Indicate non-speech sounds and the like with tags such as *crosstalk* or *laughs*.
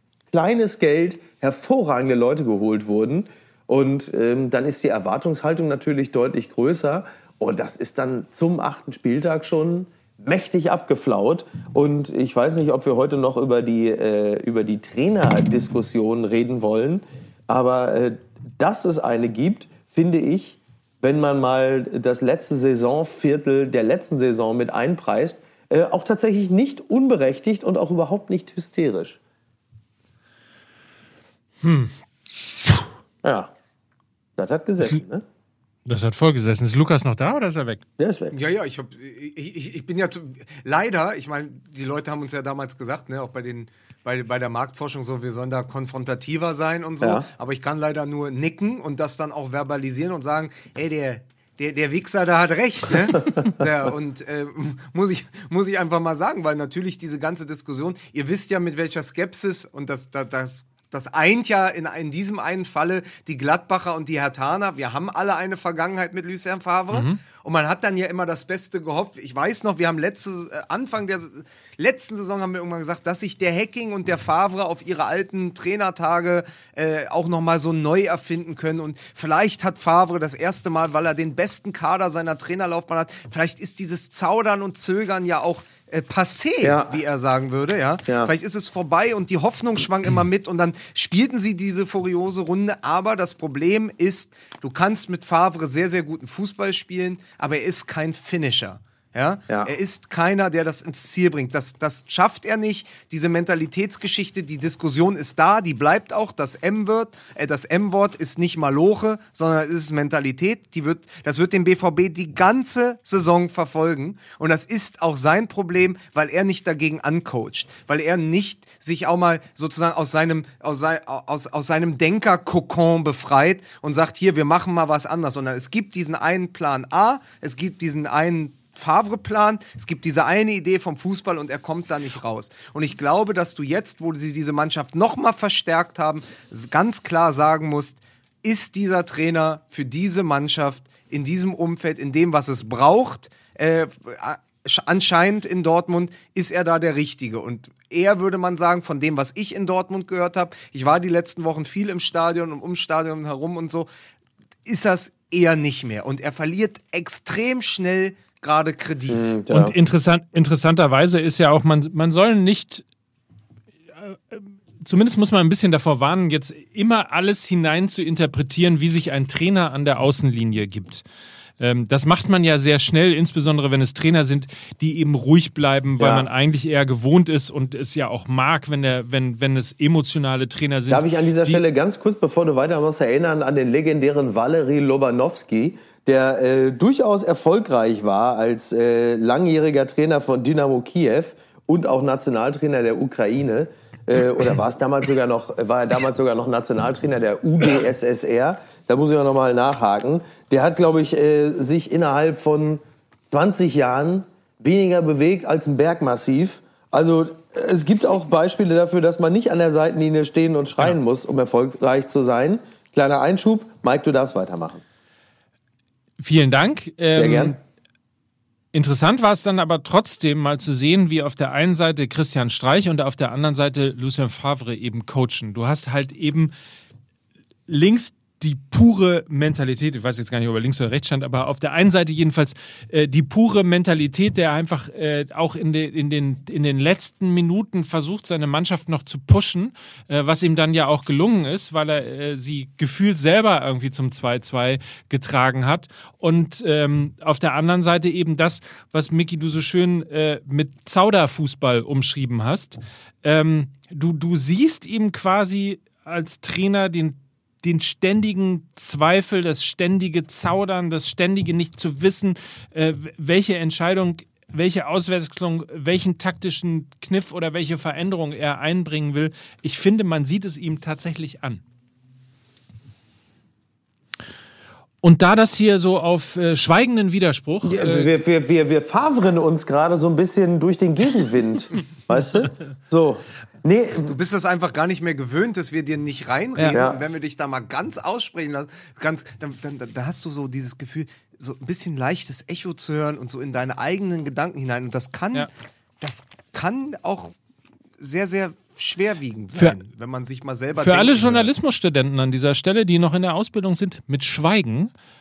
kleines Geld hervorragende Leute geholt wurden. Und ähm, dann ist die Erwartungshaltung natürlich deutlich größer. Und das ist dann zum achten Spieltag schon mächtig abgeflaut. Und ich weiß nicht, ob wir heute noch über die, äh, über die Trainerdiskussion reden wollen. Aber äh, dass es eine gibt, finde ich, wenn man mal das letzte Saisonviertel der letzten Saison mit einpreist, äh, auch tatsächlich nicht unberechtigt und auch überhaupt nicht hysterisch. Ja, das hat gesessen, ne? Das hat vollgesessen. Ist Lukas noch da oder ist er weg? Der ist weg. Ja, ja, ich, hab, ich, ich, ich bin ja zu- leider, ich meine, die Leute haben uns ja damals gesagt, ne, auch bei den bei, bei der Marktforschung so, wir sollen da konfrontativer sein und so, Ja. aber ich kann leider nur nicken und das dann auch verbalisieren und sagen, ey, der der, der Wichser, da hat recht, ne? *laughs* der, und äh, muss, ich, muss ich einfach mal sagen, weil natürlich diese ganze Diskussion, ihr wisst ja, mit welcher Skepsis und das, das, das das eint ja in, in diesem einen Falle die Gladbacher und die Hertaner. Wir haben alle eine Vergangenheit mit Lucien Favre. Und man hat dann ja immer das Beste gehofft. Ich weiß noch, wir haben letzte, äh, Anfang der letzten Saison haben wir irgendwann gesagt, dass sich der Hacking und der Favre auf ihre alten Trainertage äh, auch nochmal so neu erfinden können. Und vielleicht hat Favre das erste Mal, weil er den besten Kader seiner Trainerlaufbahn hat, vielleicht ist dieses Zaudern und Zögern ja auch äh, passé, Ja. wie er sagen würde. Ja? Ja. Vielleicht ist es vorbei und die Hoffnung schwang immer *clears throat* mit und dann spielten sie diese furiose Runde. Aber das Problem ist, du kannst mit Favre sehr, sehr guten Fußball spielen, aber er ist kein Finisher. Ja? Ja. Er ist keiner, der das ins Ziel bringt. Das, das schafft er nicht. Diese Mentalitätsgeschichte, die Diskussion ist da, die bleibt auch. Das M-Wort, äh, das M-Wort ist nicht Maloche, sondern es ist Mentalität. Die wird, das wird den BVB die ganze Saison verfolgen. Und das ist auch sein Problem, weil er nicht dagegen ancoacht. Weil er nicht sich auch mal sozusagen aus seinem, aus, sei, aus, aus seinem Denker-Kokon befreit und sagt, hier, wir machen mal was anderes. Sondern es gibt diesen einen Plan A, es gibt diesen einen Favre-Plan, es gibt diese eine Idee vom Fußball und er kommt da nicht raus. Und ich glaube, dass du jetzt, wo sie diese Mannschaft nochmal verstärkt haben, ganz klar sagen musst, ist dieser Trainer für diese Mannschaft in diesem Umfeld, in dem, was es braucht, äh, anscheinend in Dortmund ist er da der Richtige. Und er würde man sagen, von dem, was ich in Dortmund gehört habe, ich war die letzten Wochen viel im Stadion und ums Stadion herum und so, ist das eher nicht mehr. Und er verliert extrem schnell gerade Kredit. Ja. Und interessant, interessanterweise ist ja auch, man, man soll nicht, äh, zumindest muss man ein bisschen davor warnen, jetzt immer alles hinein zu interpretieren, wie sich ein Trainer an der Außenlinie gibt. Ähm, das macht man ja sehr schnell, insbesondere wenn es Trainer sind, die eben ruhig bleiben, weil Ja. man eigentlich eher gewohnt ist und es ja auch mag, wenn, der, wenn, wenn es emotionale Trainer sind. Darf ich an dieser die, Stelle ganz kurz, bevor du weitermachst, erinnern an den legendären Valery Lobanowski, der äh, durchaus erfolgreich war als äh, langjähriger Trainer von Dynamo Kiew und auch Nationaltrainer der Ukraine. Äh, oder war es damals sogar noch, war er damals sogar noch Nationaltrainer der UdSSR? Da muss ich auch nochmal nachhaken. Der hat, glaube ich, äh, sich innerhalb von 20 Jahren weniger bewegt als ein Bergmassiv. Also es gibt auch Beispiele dafür, dass man nicht an der Seitenlinie stehen und schreien muss, um erfolgreich zu sein. Kleiner Einschub. Mike, du darfst weitermachen. Vielen Dank. Ähm, Sehr gern. Interessant war es dann aber trotzdem mal zu sehen, wie auf der einen Seite Christian Streich und auf der anderen Seite Lucien Favre eben coachen. Du hast halt eben links die pure Mentalität, ich weiß jetzt gar nicht, ob er links oder rechts stand, aber auf der einen Seite jedenfalls äh, die pure Mentalität, der einfach äh, auch in, de, in, den, in den letzten Minuten versucht, seine Mannschaft noch zu pushen, äh, was ihm dann ja auch gelungen ist, weil er äh, sie gefühlt selber irgendwie zum 2-2 getragen hat. Und ähm, auf der anderen Seite eben das, was Micky du so schön äh, mit Zauderfußball umschrieben hast. Ähm, du, du siehst ihm quasi als Trainer den den ständigen Zweifel, das ständige Zaudern, das ständige nicht zu wissen, äh, welche Entscheidung, welche Auswechslung, welchen taktischen Kniff oder welche Veränderung er einbringen will. Ich finde, man sieht es ihm tatsächlich an. Und da das hier so auf äh, schweigenden Widerspruch. äh, wir, wir, wir, wir favren uns gerade so ein bisschen durch den Gegenwind. *laughs* weißt du? So. Nee, Du bist das einfach gar nicht mehr gewöhnt, dass wir dir nicht reinreden. Ja. Und wenn wir dich da mal ganz aussprechen lassen, ganz, dann, dann, dann, da hast du so dieses Gefühl, so ein bisschen leichtes Echo zu hören und so in deine eigenen Gedanken hinein. Und das kann, Ja. das kann auch sehr, sehr schwerwiegend Für- sein, wenn man sich mal selber Für alle. Journalismusstudenten an dieser Stelle, die noch in der Ausbildung sind, mit Schweigen